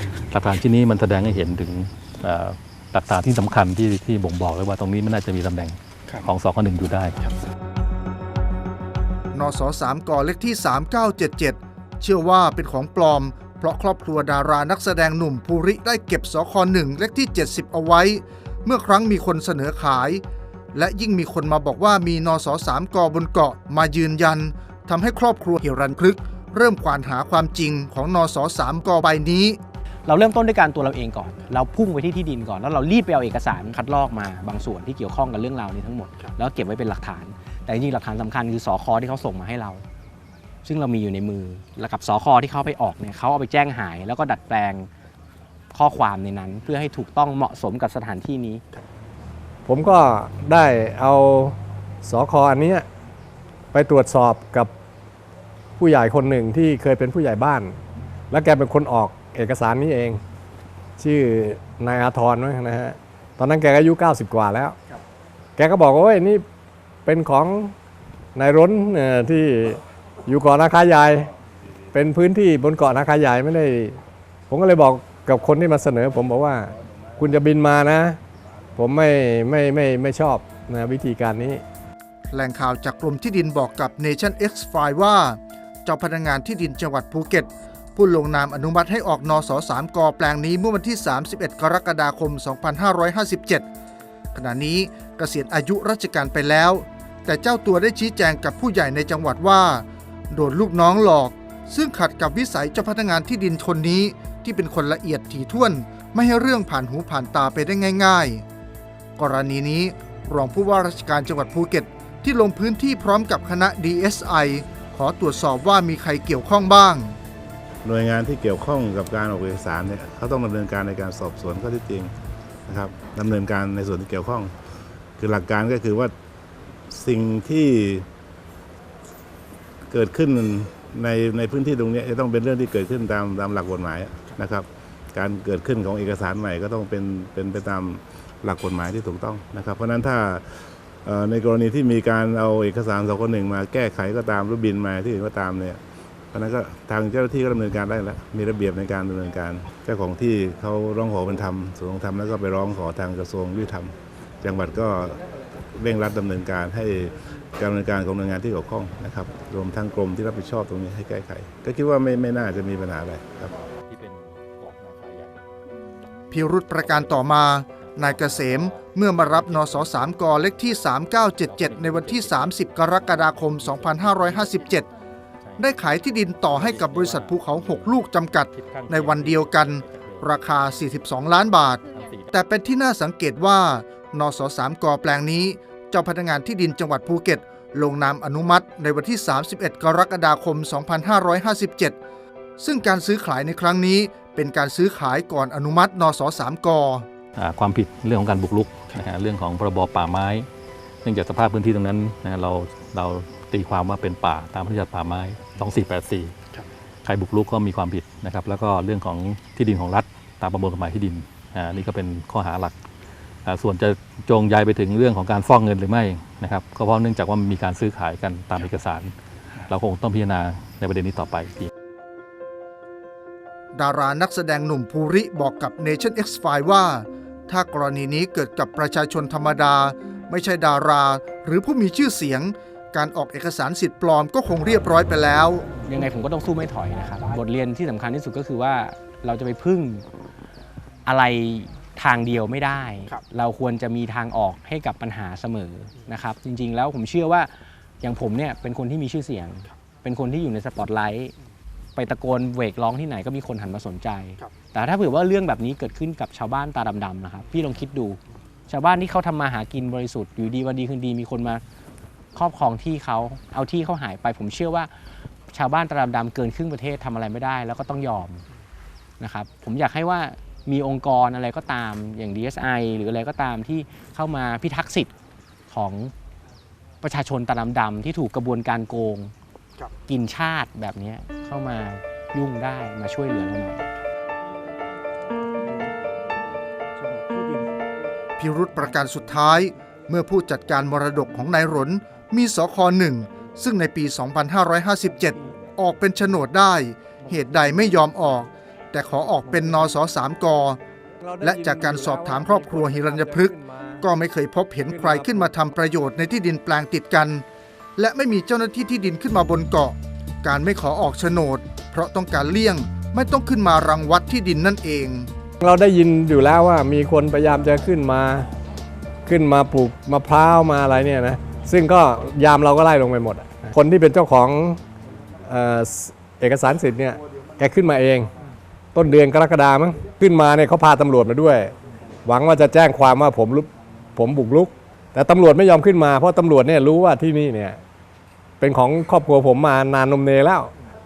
หลักฐานชิ้นนี้มันแสดงให้เห็นถึงอ่าหลักฐานที่สำคัญที่ที่บ่งบอกเลยว่าตรงนี้ไม่น่าจะมีตำแหน่งของสคหนึ่งอยู่ได้นส3กเลขที่ 3977 เชื่อว่าเป็นของปลอม เพราะครอบครัวดารานักแสดงหนุ่มภูริได้เก็บสค1เลขที่ 70 เอาไว้ เมื่อครั้งมีคนเสนอขาย และยิ่งมีคนมาบอกว่ามีนส3กบนเกาะมายืนยัน ทำให้ครอบครัวเฮรันพฤกษ์เริ่มควานหาความจริงของนส3กใบนี้ เราเริ่มต้นด้วยการตัวเราเองก่อน เราพุ่งไปที่ที่ดินก่อน แล้วเรารีบไปเอาเอกสารคัดลอกมาบางส่วนที่เกี่ยวข้องกับเรื่องราวนี้ทั้งหมด แล้วเก็บไว้เป็นหลักฐาน แต่จริงๆหลักฐานสำคัญคือสอคอที่เขาส่งมาให้เรา ซึ่งเรามีอยู่ในมือแล้วกับสอคอที่เขาไปออกเนี่ยเขาเอาไปแจ้งหาย แล้วก็ดัดแปลงข้อความในนั้น เพื่อให้ถูกต้องเหมาะสมกับสถานที่นี้ ผมก็ได้เอาสอคออันเนี้ย ไปตรวจสอบกับผู้ใหญ่คนหนึ่งที่เคยเป็นผู้ใหญ่บ้าน และแกเป็นคนออกเอกสารนี้เอง ชื่อนายอาทรนะฮะตอนนั้นแกก็อายุ 90 กว่าแล้ว แกก็บอกว่าเว้ยนี่เป็นของนายร้นที่อยู่เกาะนาคาใหญ่เป็นพื้นที่บนเกาะนาคาใหญ่ไม่ได้ ผมก็เลยบอกกับคนที่มาเสนอ ผมบอกว่าคุณจะบินมานะ ผมไม่ไม่ไม่ไม่ชอบนะวิธีการนี้ แหล่งข่าวจากกรมที่ดินบอกกับ Nation X File ว่า เจ้าพนักงานที่ดินจังหวัดภูเก็ต ผู้ลงนามอนุมัติให้ออกนส3กอแปลงนี้เมื่อวันที่ 31 กรกฎาคม 2557 ขณะนี้เกษียณอายุราชการไปแล้ว แต่เจ้าตัวได้ชี้แจงกับผู้ใหญ่ในจังหวัดว่า โดนลูกน้องหลอก ซึ่งขัดกับวิสัยเจ้าพนักงานที่ดินคนนี้ที่เป็นคนละเอียดถี่ถ้วน ไม่ให้เรื่องผ่านหูผ่านตาไปได้ง่าย ๆ กรณีนี้รองผู้ว่าราชการจังหวัดภูเก็ต ที่ลงพื้นที่พร้อมกับคณะ DSI ขอตรวจสอบว่ามีใครเกี่ยวข้องบ้าง หน่วยงานที่เกี่ยวข้องกับการออกเอกสารเนี่ยเขาต้องดำเนินการในการสอบสวนข้อเท็จจริงนะครับดำเนินการในส่วนที่เกี่ยวข้อง คือหลักการก็คือว่าสิ่งที่เกิดขึ้นในในพื้นที่ตรงนี้จะต้องเป็นเรื่องที่เกิดขึ้นตามตามหลักกฎหมายนะครับ การเกิดขึ้นของเอกสารใหม่ก็ต้องเป็นเป็นไปตามหลักกฎหมายที่ถูกต้องนะครับ เพราะฉะนั้นถ้า ในกรณีที่มีการเอาเอกสารสองคนหนึ่งมาแก้ไขก็ตามหรือบินมาที่อื่นก็ตามเนี่ยเพราะนั้นก็ทางเจ้าหน้าที่ก็ดำเนินการได้แล้วมีระเบียบในการดำเนินการ เจ้าของที่เขาร้องขอเป็นธรรมส่วนของธรรมแล้วก็ไปร้องขอทางกระทรวงยุติธรรม จังหวัดก็เร่งรัดดำเนินการให้การดำเนินการของหน่วยงานที่เกี่ยวข้องนะครับรวมทั้งกรมที่รับผิดชอบตรงนี้ให้แก้ไข ก็คิดว่าไม่ไม่น่าจะมีปัญหาอะไรครับพิรุธประการต่อมา นายเกษมเมื่อมารับนส3กเลขที่ 3977 ในวันที่ 30 กรกฎาคม 2557 ได้ขายที่ดินต่อให้กับบริษัทภูเขา 6 ลูกจำกัด ในวันเดียวกัน ราคา 42 ล้านบาท แต่เป็นที่น่าสังเกตว่านส3กแปลงนี้ เจ้าพนักงานที่ดินจังหวัดภูเก็ต ลงนามอนุมัติในวันที่ 31 กรกฎาคม 2557 ซึ่งการซื้อขายในครั้งนี้เป็นการซื้อขายก่อนอนุมัตินส3กอ่า ความผิดเรื่องของการบุกรุกนะฮะเรื่องของพรบป่าไม้ เนื่องจากสภาพพื้นที่ตรงนั้นนะฮะเราเราตีความว่าเป็นป่าตามพระราชบัญญัติป่าไม้ 2484 ใครบุกรุกก็มีความผิดนะครับ แล้วก็เรื่องของที่ดินของรัฐตามประมวลกฎหมายที่ดินอ่านี่ก็เป็นข้อหาหลักอ่าส่วนจะโจงใยไปถึงเรื่องของการฟอกเงินหรือไม่นะครับก็เพราะเนื่องจากว่ามีการซื้อขายกันตามเอกสาร เราคงต้องพิจารณาในประเด็นนี้ต่อไปอีกทีดารานักแสดงหนุ่มภูริบอกกับ Nation X File ว่า ถ้ากรณีนี้เกิดกับประชาชนธรรมดา ไม่ใช่ดารา หรือผู้มีชื่อเสียง การออกเอกสารสิทธิ์ปลอมก็คงเรียบร้อยไปแล้ว ยังไงผมก็ต้องสู้ไม่ถอยนะครับ บทเรียนที่สำคัญที่สุดก็คือว่าเราจะไปพึ่งอะไรทางเดียวไม่ได้ เราควรจะมีทางออกให้กับปัญหาเสมอนะครับ จริงๆแล้วผมเชื่อว่าอย่างผมเนี่ยเป็นคนที่มีชื่อเสียง เป็นคนที่อยู่ในสปอตไลท์ ไปตะโกนเวกร้องที่ไหนก็มีคนหันมาสนใจแต่ถ้าเผื่อว่าเรื่องแบบนี้เกิดขึ้นกับชาวบ้านตาดำๆนะครับพี่ลองคิดดู ชาวบ้านที่เขาทำมาหากินบริสุทธิ์อยู่ดีวันดีคืนดีมีคนมาครอบครองที่เขาเอาที่เขาหายไป ผมเชื่อว่า ชาวบ้านตาดำๆเกินครึ่งประเทศทำอะไรไม่ได้ แล้วก็ต้องยอมนะครับ ผมอยากให้ว่ามีองค์กรอะไรก็ตามอย่าง DSI หรืออะไรก็ตามที่เข้ามาพิทักษ์สิทธิ์ของประชาชนตาดำๆที่ถูกกระบวนการโกง กินชาติแบบนี้เข้ามายุ่งได้มาช่วยเหลือเราหน่อยพิรุธประการสุดท้าย เมื่อผู้จัดการมรดกของนายหรนมีสคหนึ่งซึ่งในปี 2557 ออกเป็นโฉนดได้ เหตุใดไม่ยอมออก แต่ขอออกเป็นนส3กและจากการสอบถามครอบครัวฮิรัญพฤกษ์ก็ไม่เคยพบเห็นใครขึ้นมาทำประโยชน์ในที่ดินแปลงติดกัน และไม่มีเจ้าหน้าที่ที่ดินขึ้นมาบนเกาะ การไม่ขอออกโฉนด เพราะต้องการเลี่ยงไม่ต้องขึ้นมารังวัดที่ดินนั่นเอง เราได้ยินอยู่แล้วว่ามีคนพยายามจะขึ้นมาขึ้นมาปลูกมะพร้าวมาอะไรเนี่ยนะซึ่งก็ยามเราก็ไล่ลงไปหมด คนที่เป็นเจ้าของเอ่อเอกสารสิทธิ์เนี่ยแกขึ้นมาเอง ต้นเดือนกรกฎามั้งขึ้นมาเนี่ยเขาพาตำรวจมาด้วย หวังว่าจะแจ้งความว่าผมลุกผมบุกรุก แต่ตำรวจไม่ยอมขึ้นมาเพราะตำรวจเนี่ยรู้ว่าที่นี่เนี่ย เป็นของครอบครัวผมมานานนมเนแล้ว